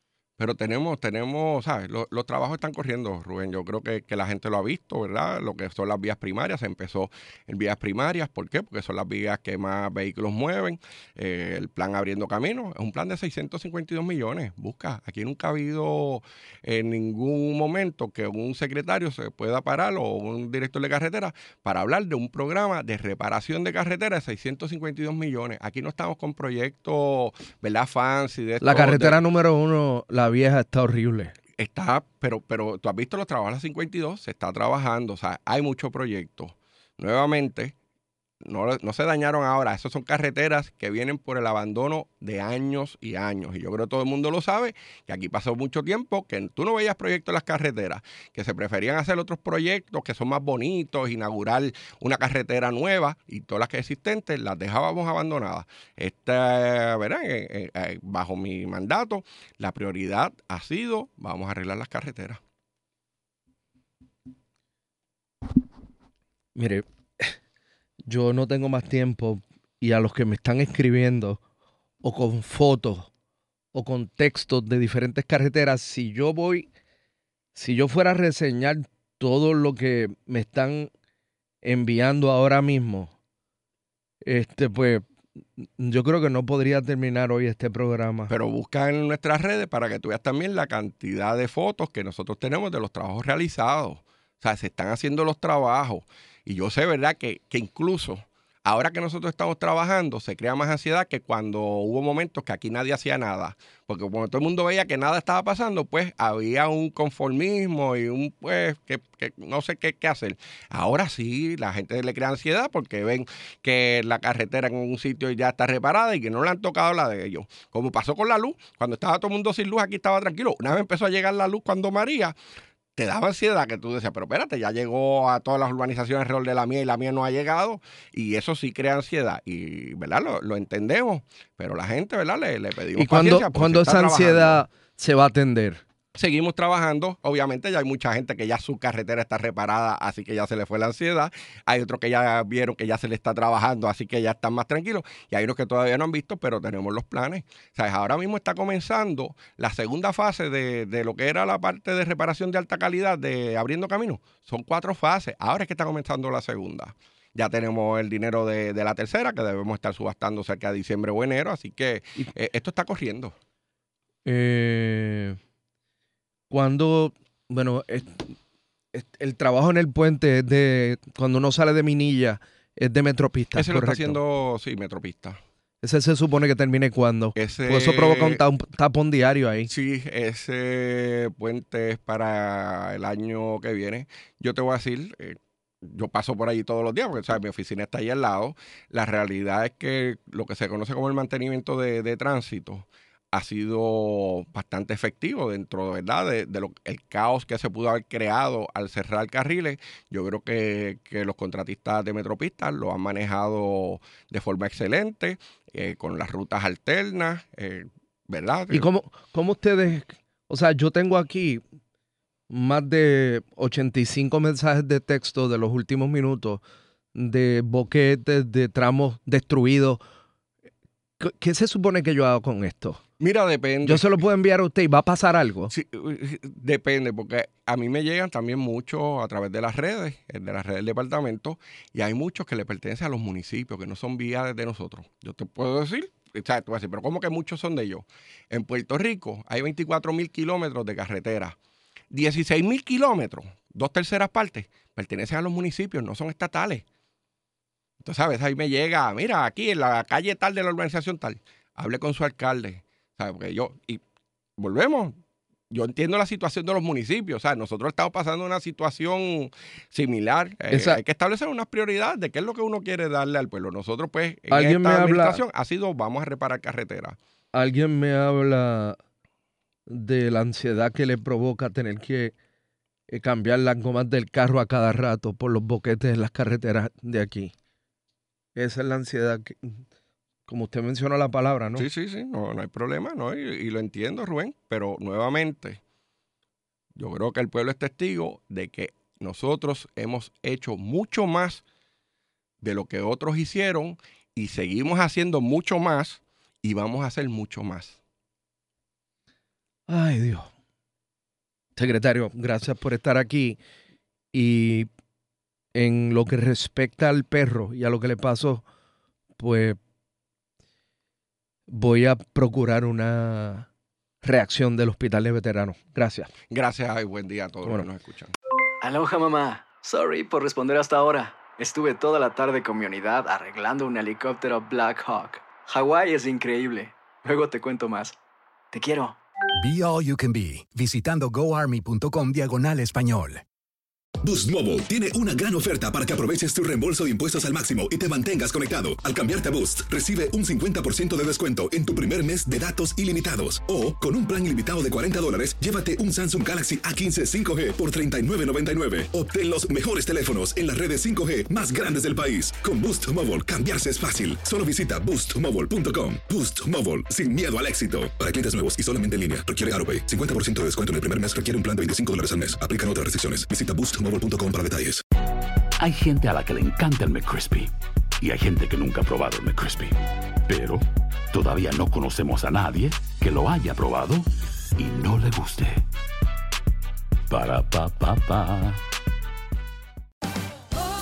Pero tenemos, tenemos, ¿sabes? Los, los trabajos están corriendo, Rubén. Yo creo que, que la gente lo ha visto, ¿verdad? Lo que son las vías primarias. Se empezó en vías primarias. ¿Por qué? Porque son las vías que más vehículos mueven. Eh, el plan Abriendo Camino es un plan de 652 millones. Busca. Aquí nunca ha habido en ningún momento que un secretario se pueda parar o un director de carretera para hablar de un programa de reparación de carretera de 652 millones. Aquí no estamos con proyectos, ¿verdad? Fancy. De La estos- carretera de- número uno, la vieja, está horrible. está, pero, pero tú has visto los trabajos de la 52, se está trabajando, o sea, hay mucho proyecto. Nuevamente, no, se dañaron ahora, esas son carreteras que vienen por el abandono de años y años. Y yo creo que todo el mundo lo sabe, que aquí pasó mucho tiempo, que tú no veías proyectos en las carreteras, que se preferían hacer otros proyectos que son más bonitos, inaugurar una carretera nueva y todas las que existentes las dejábamos abandonadas. Esta, ¿verdad? Eh, eh, eh, bajo mi mandato, la prioridad ha sido, vamos a arreglar las carreteras. Mire, yo no tengo más tiempo y a los que me están escribiendo o con fotos o con textos de diferentes carreteras, si yo voy, si yo fuera a reseñar todo lo que me están enviando ahora mismo, este pues yo creo que no podría terminar hoy este programa. Pero busca en nuestras redes para que tú veas también la cantidad de fotos que nosotros tenemos de los trabajos realizados. O sea, se están haciendo los trabajos. Y yo sé, ¿verdad?, que, que incluso ahora que nosotros estamos trabajando, se crea más ansiedad que cuando hubo momentos que aquí nadie hacía nada. Porque cuando todo el mundo veía que nada estaba pasando, pues había un conformismo y un, pues, que, que no sé qué, qué hacer. Ahora sí, la gente le crea ansiedad porque ven que la carretera en un sitio ya está reparada y que no le han tocado la de ellos. Como pasó con la luz, cuando estaba todo el mundo sin luz, aquí estaba tranquilo. Una vez empezó a llegar la luz cuando María, te daba ansiedad que tú decías, pero espérate, ya llegó a todas las urbanizaciones alrededor de la mía y la mía no ha llegado. Y eso sí crea ansiedad. Y, ¿verdad? Lo, lo entendemos. Pero la gente, ¿verdad? Le, le pedimos ¿Y cuando, paciencia porque cuando esa trabajando. ansiedad se va a atender? Seguimos trabajando. Obviamente ya hay mucha gente que ya su carretera está reparada, así que ya se le fue la ansiedad. Hay otros que ya vieron que ya se le está trabajando, así que ya están más tranquilos. Y hay unos que todavía no han visto, pero tenemos los planes. Sea, ahora mismo está comenzando la segunda fase de, de lo que era la parte de reparación de alta calidad de Abriendo Camino. Son cuatro fases. Ahora es que está comenzando la segunda. Ya tenemos el dinero de, de la tercera, que debemos estar subastando cerca de diciembre o enero. Así que eh, esto está corriendo. Eh, cuando, bueno, es- es- el trabajo en el puente es de, cuando uno sale de Minilla, es de Metropista. Ese lo está haciendo, sí, Metropista. Ese se supone que termine cuando. Ese- Porque eso provoca un ta- un tapón diario ahí. Sí, ese puente es para el año que viene. Yo te voy a decir, eh, yo paso por allí todos los días, porque ¿sabes? mi oficina está ahí al lado. La realidad es que lo que se conoce como el mantenimiento de, de tránsito ha sido bastante efectivo dentro ¿verdad? de, de lo, el caos que se pudo haber creado al cerrar carriles. Yo creo que, que los contratistas de Metropistas lo han manejado de forma excelente, eh, con las rutas alternas, eh, ¿verdad? ¿Y cómo, cómo ustedes, o sea, yo tengo aquí más de 85 mensajes de texto de los últimos minutos de boquetes, de tramos destruidos. ¿Qué- ¿Qué se supone que yo hago con esto? Mira, depende. Yo se lo puedo enviar a usted y va a pasar algo. Sí, depende, porque a mí me llegan también muchos a través de las redes, eh, de las redes del departamento, y hay muchos que le pertenecen a los municipios, que no son vías de nosotros. Yo te puedo decir, o sea, tú vas a decir, pero ¿cómo que muchos son de ellos? En Puerto Rico hay 24 mil kilómetros de carretera. 16 mil kilómetros, dos terceras partes, pertenecen a los municipios, no son estatales. A veces ahí me llega, mira, aquí en la calle tal de la urbanización tal, hable con su alcalde. ¿sabes? Porque yo, y volvemos, yo entiendo la situación de los municipios, o sea, nosotros estamos pasando una situación similar. Eh, hay que establecer unas prioridades de qué es lo que uno quiere darle al pueblo. Nosotros, pues, en Alguien esta me habla- administración ha sido, vamos a reparar carreteras. Alguien me habla de la ansiedad que le provoca tener que eh, cambiar las gomas del carro a cada rato por los boquetes en las carreteras de aquí. Esa es la ansiedad que, como usted mencionó la palabra, ¿no? Sí, sí, sí, no, no hay problema, ¿no? Y, y lo entiendo, Rubén, pero nuevamente, yo creo que el pueblo es testigo de que nosotros hemos hecho mucho más de lo que otros hicieron y seguimos haciendo mucho más y vamos a hacer mucho más. Ay, Dios. Secretario, gracias por estar aquí. Y en lo que respecta al perro y a lo que le pasó, pues voy a procurar una reacción del hospital de veteranos. Gracias. Gracias y buen día a todos los que nos escuchan. Aloha mamá. Sorry por responder hasta ahora. Estuve toda la tarde con mi unidad arreglando un helicóptero Black Hawk. Hawái es increíble. Luego te cuento más. Te quiero. Be All You Can Be, visitando goarmy.com diagonal español. Boost Mobile tiene una gran oferta para que aproveches tu reembolso de impuestos al máximo y te mantengas conectado. Al cambiarte a Boost, recibe un 50% de descuento en tu primer mes de datos ilimitados. O, con un plan ilimitado de 40 dólares, llévate un Samsung Galaxy A15 5G por $39.99. Obtén los mejores teléfonos en las redes 5G más grandes del país. Con Boost Mobile, cambiarse es fácil. Solo visita boostmobile.com. Boost Mobile, sin miedo al éxito. Para clientes nuevos y solamente en línea, requiere AroPay. 50% de descuento en el primer mes requiere un plan de 25 dólares al mes. Aplican otras restricciones. Visita para detalles. Hay gente a la que le encanta el McCrispy y hay gente que nunca ha probado el McCrispy. Pero todavía no conocemos a nadie que lo haya probado y no le guste. Para pa pa pa.